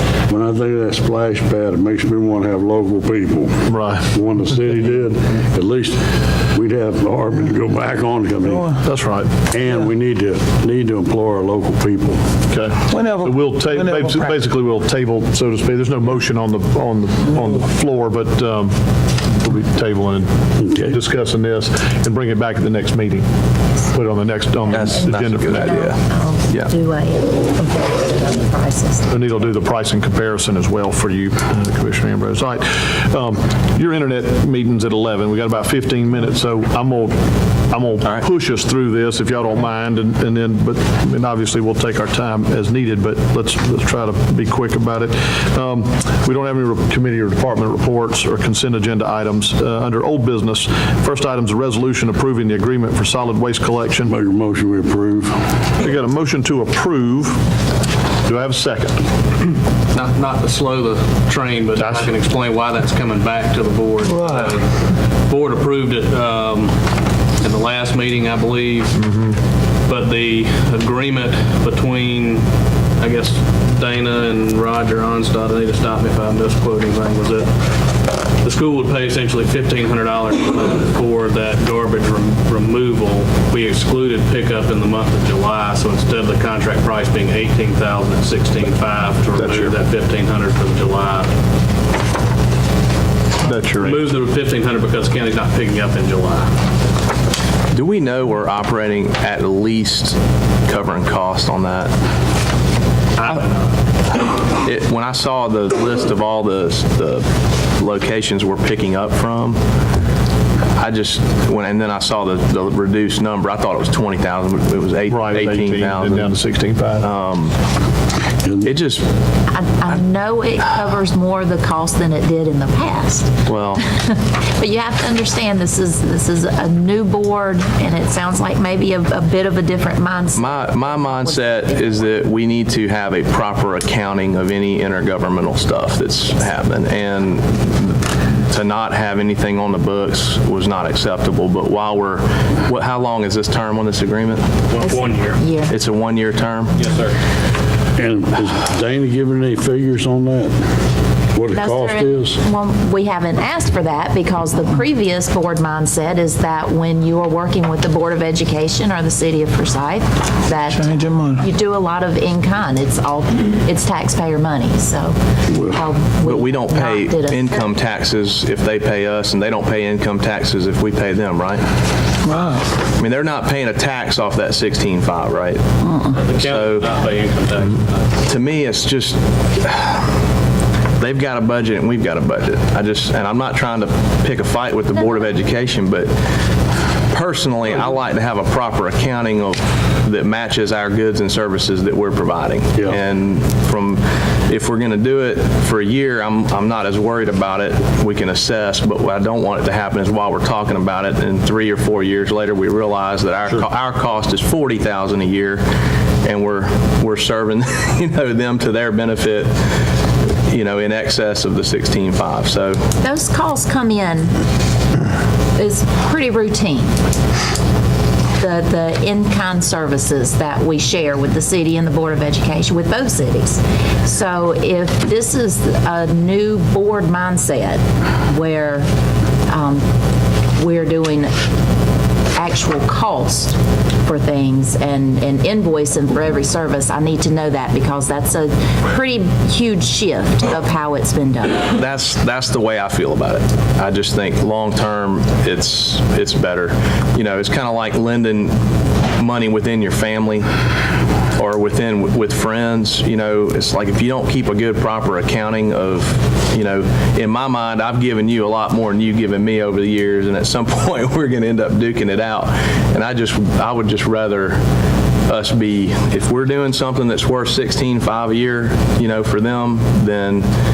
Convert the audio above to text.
When I think of that splash pad, it makes me want to have local people. Right. The One the city did, at least we'd have the Harbor to go back on to come in. That's right. And we need to, need to employ our local people. Okay. Whenever- So We'll ta, whenever basi- practice. basically, we'll table, so to speak. There's no motion on the, on the, on the floor, but um, we'll be tabling Okay. and discussing this and bring it back at the next meeting. Put it on the next, on the That's- that's a agenda for good that. idea. Yeah. I'll do a comparison of the prices. And it'll do the pricing comparison as well for you, uh, Commissioner Ambrose. All right, um, your internet meeting's at 11, we got about 15 minutes, so I'm gonna, I'm gonna right. push us through this, if y'all don't mind, and and then, but, and obviously, we'll take our time as needed, but let's, let's try to be quick about it. Um, We don't have any re- committee or department reports or consent agenda items. Uh, Under old business, first item's a resolution approving the agreement for solid waste collection. Make a motion, we approve. We got a motion to approve. Do I have a second? Not, not to slow the train, but I can explain why that's coming back to the board. Uh, Board approved it um, in the last meeting, I believe, but the agreement between, I guess, Dana and Roger Onstad, they just stopped me if I'm misquoting anything, was that the school would pay essentially $1,500 a month for that garbage rem- removal. We excluded pickup in the month of July, so instead of the contract price being $18,000, it's $16,500 to remove that $1,500 from July. That's your Move the $1,500 because the county's not picking up in July. Do we know we're operating at least covering cost on that? It, when I saw the list of all the, the locations we're picking up from, I just, when, and then I saw the, the reduced number, I thought it was 20,000, but it was eight- Right, 18,000 down to 18,000. 16,500. It just, I, I know it covers more of the cost than it did in the past, well, but you have to understand, this is, this is a new board, and it sounds like maybe a, a bit of a different mindset. my, my mindset is that we need to have a proper accounting of any intergovernmental stuff that's happening. And to not have anything on the books was not acceptable. But while we're, what, how long is this term on this agreement? One- One year. Yeah. It's a one-year term? Yes, sir. And is Dana giving any figures on that? What the That's cost their- is? Well, we haven't asked for that because the previous board mindset is that when you are working with the Board of Education or the City of Forsyth, that Change your money. you do a lot of in-kind. It's all, it's taxpayer money, so. uh, But we don't pay did a- income taxes if they pay us, and they don't pay income taxes if we pay them, right? Wow. I mean, they're not paying a tax off that 16.5, right? Mm. The So- county's not paying income tax. To me, it's just, they've got a budget and we've got a budget. I just, and I'm not trying to pick a fight with the Board of Education, but personally, I like to have a proper accounting of, that matches our goods and services that we're providing. Yeah. And from, if we're going to do it for a year, I'm, I'm not as worried about it. We can assess, but what I don't want it to happen is while we're talking about it, and three or four years later, we realize that our, co- our cost is 40,000 a year, and we're, we're serving, you know, them to their benefit, you know, in excess of the 16.5. So Those calls come in, is pretty routine. The, the in-kind services that we share with the city and the Board of Education, with both cities. So if this is a new board mindset where um, we're doing actual cost for things and, and invoicing for every service, I need to know that because that's a pretty huge shift of how it's been done. that's, that's the way I feel about it. I just think, long-term, it's, it's better. You know, it's kind of like lending money within your family or within, with friends, you know, it's like if you don't keep a good, proper accounting of, you know, in my mind, I've given you a lot more than you've given me over the years, and at some point, we're going to end up duking it out. And I just, I would just rather us be, if we're doing something that's worth 16.5 a year, you know, for them, then